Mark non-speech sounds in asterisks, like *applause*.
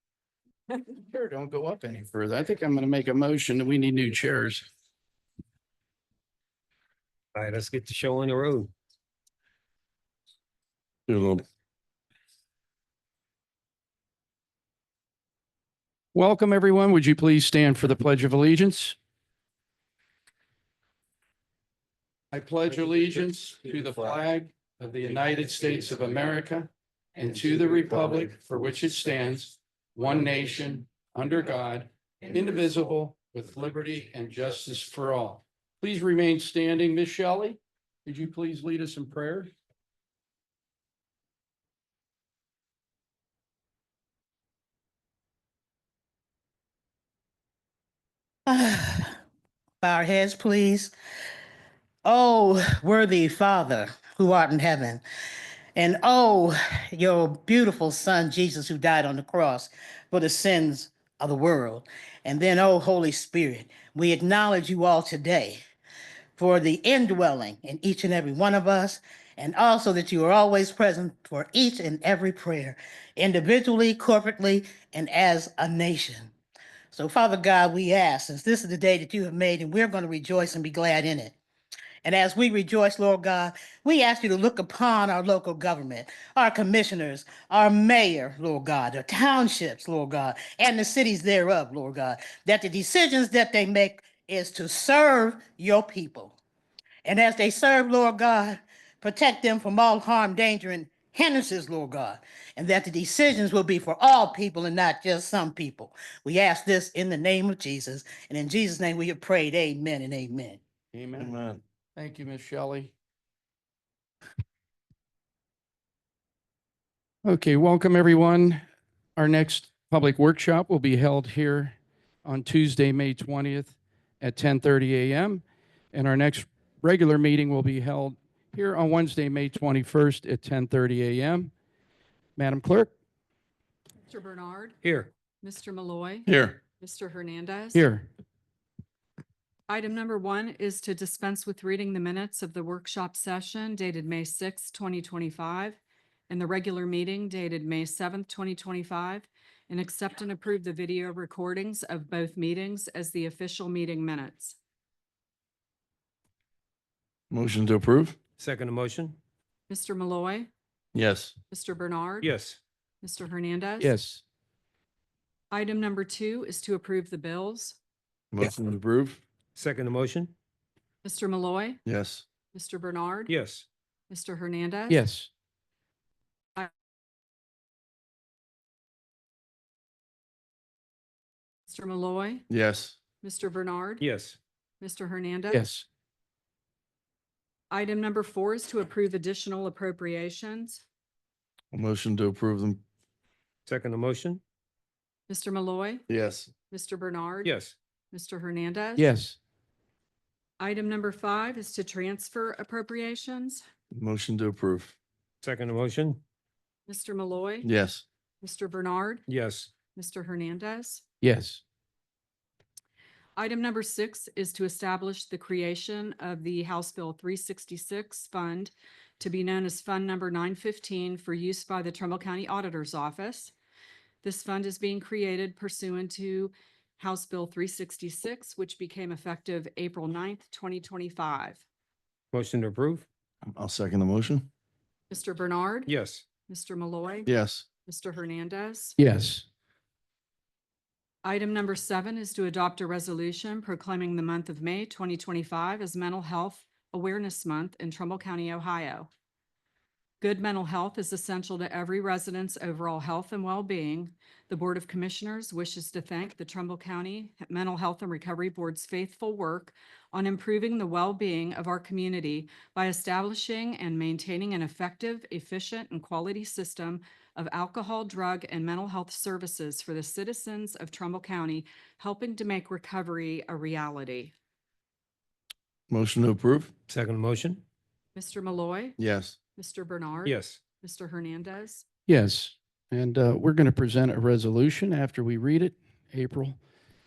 Chair don't go up any further. I think I'm gonna make a motion that we need new chairs. All right, let's get the show on the road. Do a little- Welcome, everyone. Would you please stand for the Pledge of Allegiance? I pledge allegiance to the flag of the United States of America and to the republic for which it stands, one nation, under God, indivisible, with liberty and justice for all. Please remain standing. Ms. Shelley, could you please lead us in prayer? *sighs* Bow our heads, please. Oh, worthy Father who art in heaven, and oh, your beautiful Son, Jesus, who died on the cross for the sins of the world. And then, oh, Holy Spirit, we acknowledge you all today for the indwelling in each and every one of us, and also that you are always present for each and every prayer, individually, corporately, and as a nation. So, Father God, we ask, since this is the day that you have made, and we're going to rejoice and be glad in it. And as we rejoice, Lord God, we ask you to look upon our local government, our commissioners, our mayor, Lord God, our townships, Lord God, and the cities thereof, Lord God, that the decisions that they make is to serve your people. And as they serve, Lord God, protect them from all harm, danger, and hindrances, Lord God, and that the decisions will be for all people and not just some people. We ask this in the name of Jesus, and in Jesus' name we have prayed, amen and amen. Amen. Amen. Thank you, Ms. Shelley. Okay, welcome everyone. Our next public workshop will be held here on Tuesday, May 20th at 10:30 a.m. And our next regular meeting will be held here on Wednesday, May 21st at 10:30 a.m. Madam Clerk, Mr. Bernard, Here, Mr. Malloy, Here, Mr. Hernandez. here. Item number one is to dispense with reading the minutes of the workshop session dated May sixth, twenty twenty-five, and the regular meeting dated May seventh, twenty twenty-five, and accept and approve the video recordings of both meetings as the official meeting minutes. motion to approve? second motion? Mr. Malloy, Yes. Mr. Bernard. Yes. Mr. Hernandez. Yes, Item number two is to approve the bills. Motion to approve? Second motion? Mr. Malloy, Yes. Mr. Bernard. Yes. Mr. Hernandez. yes. Mr. Malloy, Yes. Mr. Bernard. Yes. Mr. Hernandez. Yes, Item number four is to approve additional appropriations. Motion to approve them? Second motion? Mr. Malloy, Yes. Mr. Bernard. Yes. Mr. Hernandez. yes. Item number five is to transfer appropriations. Motion to approve? Second motion? Mr. Malloy. Yes. Mr. Bernard. Yes. Mr. Hernandez. Yes, Item number six is to establish the creation of the House Bill three sixty-six fund to be known as Fund Number nine fifteen for use by the Trumbull County Auditor's Office. This fund is being created pursuant to House Bill three sixty-six, which became effective April 9th, twenty twenty-five. Motion to approve? I'll second the motion? Mr. Bernard. Yes. Mr. Malloy. Yes. Mr. Hernandez. yes. Item number seven is to adopt a resolution proclaiming the month of May twenty twenty-five as Mental Health Awareness Month in Trumbull County, Ohio. Good mental health is essential to every resident's overall health and well-being. The Board of Commissioners wishes to thank the Trumbull County Mental Health and Recovery Board's faithful work on improving the well-being of our community by establishing and maintaining an effective, efficient, and quality system of alcohol, drug, and mental health services for the citizens of Trumbull County, helping to make recovery a reality. Motion to approve? Second motion? Mr. Malloy, Yes. Mr. Bernard. Yes. Mr. Hernandez. Yes, and uh, we're going to present a resolution after we read it, April.